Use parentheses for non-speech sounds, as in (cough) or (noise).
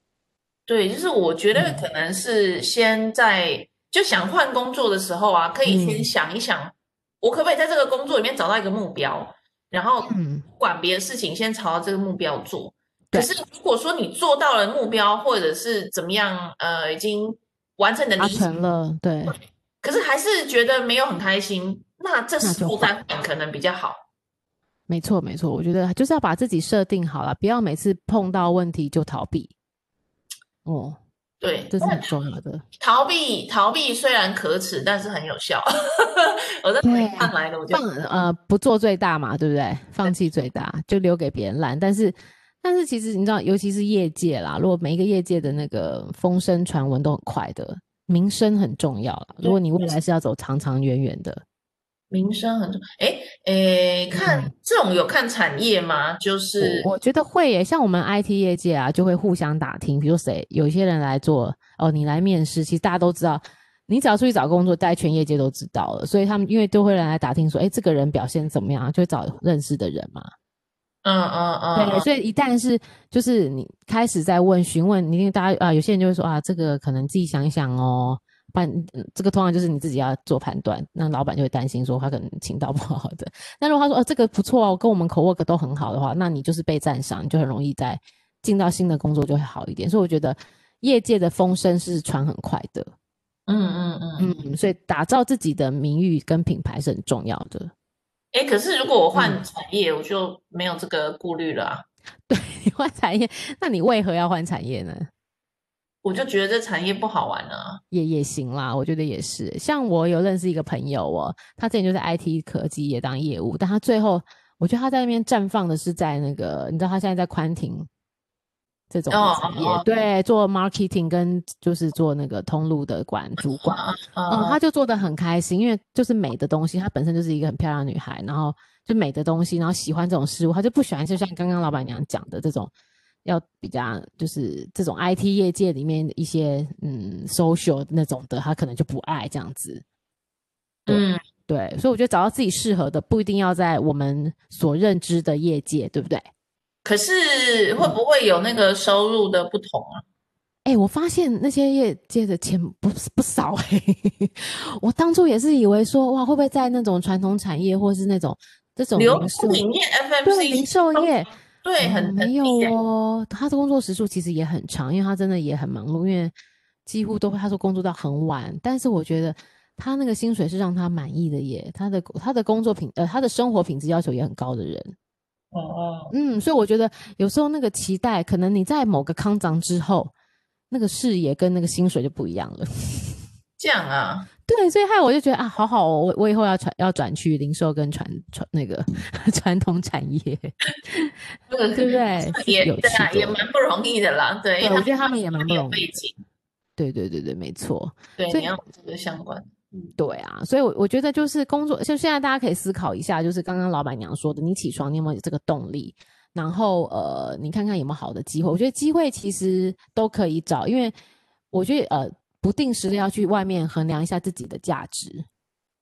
对，就是我觉嗯得可能是先在就想换工作的时候啊，可以先嗯想一想，我可不可以在这个工作里面找到一个目标，然后嗯，不管别的事情，先朝着这个目标做。可对是如果说你做到了目标，或者是怎么样，呃，已经完成你的达理想，成了，对，可是还是觉得没有很开心，那这那时就候再换可能比较好。没错没错，我觉得就是要把自己设定好了，不要每次碰到问题就逃避。哦，对，这是但很重要的。逃避逃避虽然可耻，但是很有效。 (laughs) 我在哪里对看来的？我觉得放呃不做最大嘛，对不对？放弃最大就留给别人烂，但是但是其实你知道，尤其是业界啦，如果每一个业界的那个风声传闻都很快的，名声很重要啦。如果你未来是要走长长远远的，民生很重，哎诶，看这种有看产业吗？就是嗯我我觉得会耶，像我们 IT 业界啊，就会互相打听，比如谁有些人来做哦，你来面试，其实大家都知道你只要出去找工作，大概全业界都知道了，所以他们因为都会来打听说，哎，这个人表现怎么样啊，就会找认识的人嘛。嗯嗯嗯，对，所以一旦是就是你开始在问询问，你一定大家啊、有些人就会说啊，这个可能自己想一想哦。不然嗯这个通常就是你自己要做判断，那老板就会担心说他可能请到不好的。那如果他说哦这个不错哦，跟我们 co work 都很好的话，那你就是被赞赏，你就很容易在进到新的工作就会好一点。所以我觉得业界的风声是传很快的，嗯嗯嗯嗯。嗯，所以打造自己的名誉跟品牌是很重要的。 (laughs) 哎，可是如果我换嗯产业，我就没有这个顾虑了啊。你换产业，那你为何要换产业呢？我就觉得这产业不好玩啊了也也行啦，我觉得也是。像我有认识一个朋友哦，他之前就在 IT 科技业当业务，但他最后我觉得他在那边绽放的是在那个，你知道他现在在宽庭这种的哦产业，哦哦对，做 marketing 跟就是做那个通路的管主管，啊。嗯，嗯她就做的很开心，因为就是美的东西，她本身就是一个很漂亮的女孩，然后就美的东西，然后喜欢这种事物，她就不喜欢就像刚刚老板娘讲的这种，要比较就是这种 IT 业界里面的一些嗯 social 那种的，她可能就不爱这样子。嗯对，所以我觉得找到自己适合的，不一定要在我们所认知的业界，对不对？可是嗯会不会有那个收入的不同啊？哎、我发现那些业界的钱不不少哎、我当初也是以为说，哇，会不会在那种传统产业或是那种这种流零售通里面对 FMC 零售业，对哦很很没有低耶哦，他的工作时数其实也很长，因为他真的也很忙碌，因为几乎都会他说工作到很晚，但是我觉得他那个薪水是让他满意的耶，他的他的工作品呃他的生活品质要求也很高的人，哦哦嗯，所以我觉得有时候那个期待，可能你在某个康长之后，那个视野跟那个薪水就不一样了。 (laughs) 这样啊，对，所以害我就觉得啊，好好、哦，我我以后要转要转去零售跟传传那个 (laughs) 传统产业，这个对不对？是也有对啊，趣也的蛮不容易的啦，对，因对为我觉得他们也蛮不有容易背的景，对对对对，没错，对，所你以要有这个相关，对啊，所以我，我觉得就是工作，就现在大家可以思考一下，就是刚刚老板娘说的，你起床你有没有这个动力？然后呃，你看看有没有好的机会。我觉得机会其实都可以找，因为我觉得呃，不定时的要去外面衡量一下自己的价值，